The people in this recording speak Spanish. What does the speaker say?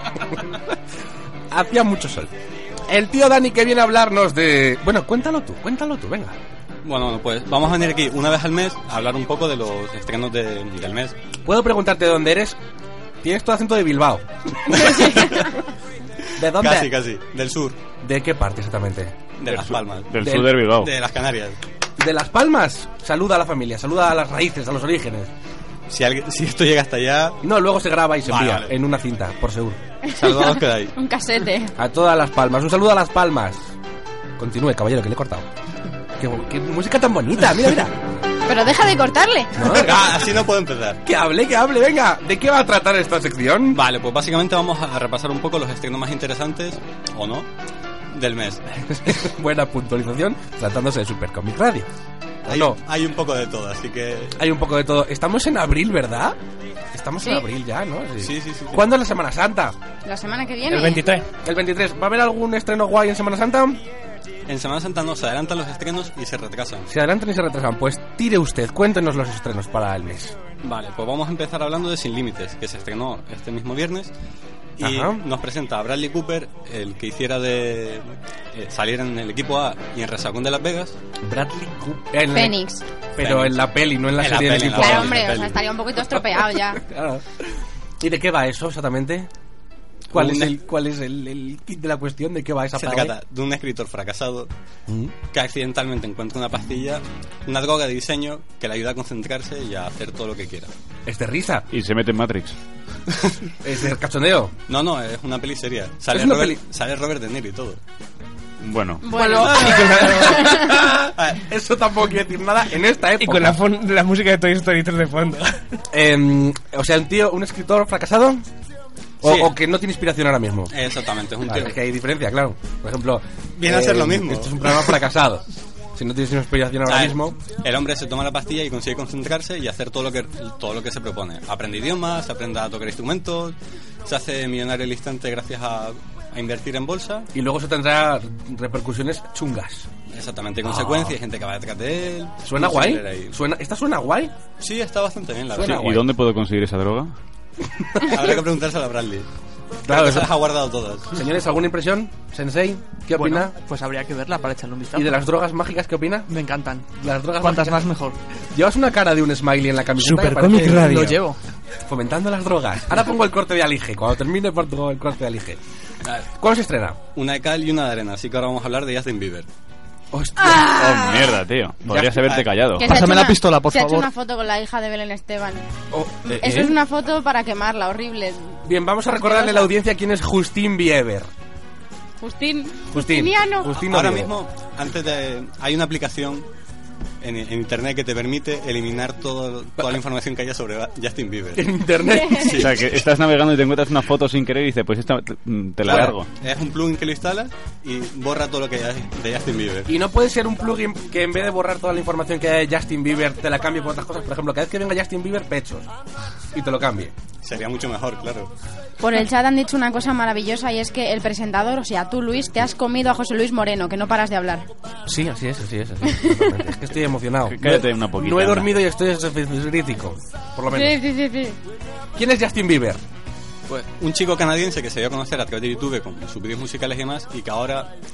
Hacía mucho sol. El tío Dani que viene a hablarnos de. Bueno, cuéntalo tú, cuéntalo tú, venga. Bueno, bueno, pues vamos a venir aquí una vez al mes a hablar un poco de los estrenos de- del mes. ¿Puedo preguntarte de dónde eres? Tienes todo acento de Bilbao. ¿De dónde? Casi, casi. Del sur. ¿De qué parte exactamente? De Las Palmas. del sur Oh. de Bilbao. De las Canarias. ¿De Las Palmas? Saluda a la familia, saluda a las raíces, a los orígenes. Si, alguien- si esto llega hasta allá, No, luego se graba y se Vale, envía vale. en una cinta, por seguro. saludados quedáis. Un casete. A todas las palmas. Un saludo a las palmas. Continúe, caballero, que le he cortado. Qué, qué música tan bonita, mira, mira. Pero deja de cortarle. Ah, así no puedo empezar. Que hable, que hable, venga. ¿De qué va a tratar esta sección? Vale, pues básicamente vamos a repasar un poco los estrenos más interesantes, o no, del mes. Buena puntualización, tratándose de Supercomic Radio. ¿O Hay, no? hay un poco de todo, así que... Hay un poco de todo. Estamos en abril, ¿verdad? Estamos en Sí. abril ya, ¿no? Sí, sí, sí. sí. ¿Cuándo es la Semana Santa? La semana que viene. El 23. ¿Va a haber algún estreno guay en Semana Santa? En Semana Santa no, se adelantan los estrenos y se retrasan. Se adelantan y se retrasan. Pues tire usted, cuéntenos los estrenos para el mes. Vale, pues vamos a empezar hablando de Sin Límites, que se estrenó este mismo viernes. Y Ajá. nos presenta a Bradley Cooper, el que hiciera de eh, salir en el equipo A y en Resacón de Las Vegas. Bradley Cooper. Fénix. Pero en la peli, no en la serie del peli, equipo. en Claro, la peli, en hombre, la o sea, peli. estaría un poquito estropeado ya. Claro. ¿Y de qué va eso exactamente? ¿Cuál Un- es, el, ¿Cuál es el, el kit de la cuestión? ¿De qué va esa Se frase? trata de un escritor fracasado Mm. que accidentalmente encuentra una pastilla, una droga de diseño que le ayuda a concentrarse y a hacer todo lo que quiera. Es de risa. Y se mete en Matrix. Es de cachondeo. No, no, es una peli seria. Sale, Es una Robert, sale Robert De Niro y todo. Bueno. Bueno, eso tampoco quiere decir nada en esta época. Y con la, fon- la música de Toy Story 3 de fondo. Em, o sea, un tío, un escritor fracasado o, Sí. o que no tiene inspiración ahora mismo. Exactamente, es un Vale, tío. es que hay diferencia, claro. Por ejemplo, em, Viene a ser lo mismo. Esto es un programa fracasado. Si no tienes inspiración ahora Ah, mismo, El hombre se toma la pastilla y consigue concentrarse y hacer todo lo que todo lo que se propone. Aprende idiomas, aprende a tocar instrumentos, se hace millonario al instante gracias a, a invertir en bolsa. y luego eso tendrá repercusiones chungas. Exactamente, Ah. consecuencias, hay gente que va detrás de él. ¿Suena No sé guay? leer ahí. ¿Suena, ¿Esta suena guay? Sí, está bastante bien, la Suena verdad. ¿Y dónde puedo conseguir esa droga? Oh, Habrá que preguntárselo a Bradley. Claro, Claro, se eso- las ha guardado todas. Señores, ¿alguna impresión? Sensei, ¿qué opina? Bueno, pues habría que verla para echarle un vistazo. ¿Y de las drogas mágicas qué opina? Me encantan. Las drogas Cuantas mágicas. más mejor. Llevas una cara de un smiley en la camiseta. que Supercomic parece- Radio. Lo llevo. Fomentando las drogas. Ahora pongo el corte de Alige. Cuando termine pongo el corte de Alige. ¿Cuándo se estrena? Una de cal y una de arena, así que ahora vamos a hablar de Justin Bieber. Hostia. Ah. Oh, mierda, tío. Podrías Ya- haberte callado. Que se ha hecho Pásame la una- pistola, por se favor. ha hecho una foto con la hija de Belén Esteban. eh, Eso ¿eh? es una foto para quemarla, horrible. Bien, vamos a recordarle a la audiencia quién es Justin Bieber. Justín. Justín. Justiniano. Justin Ahora Oviedo. mismo, antes de. Hay una aplicación en, en internet que te permite eliminar todo, toda la información que haya sobre Justin Bieber. En internet. Sí. O sea, que estás navegando y te encuentras una foto sin querer y dices, pues esta te te la Claro, largo. Es un plugin que lo instala y borra todo lo que hay de Justin Bieber. Y no puede ser un plugin que en vez de borrar toda la información que hay de Justin Bieber, te la cambie por otras cosas. Por ejemplo, cada vez que venga Justin Bieber, pechos. Y te lo cambie. Sería mucho mejor, claro. Por el chat han dicho una cosa maravillosa y es que el presentador, o sea, tú Luis, te has comido a José Luis Moreno, que no paras de hablar. Sí, así es, así es. así es, totalmente. es que estoy emocionado. Cállate No he- una poquita, No he anda. dormido y estoy crítico, por lo menos. Sí, sí, sí, sí. ¿Quién es Justin Bieber? Pues un chico canadiense que se dio a conocer a través de YouTube con sus vídeos musicales y demás y que ahora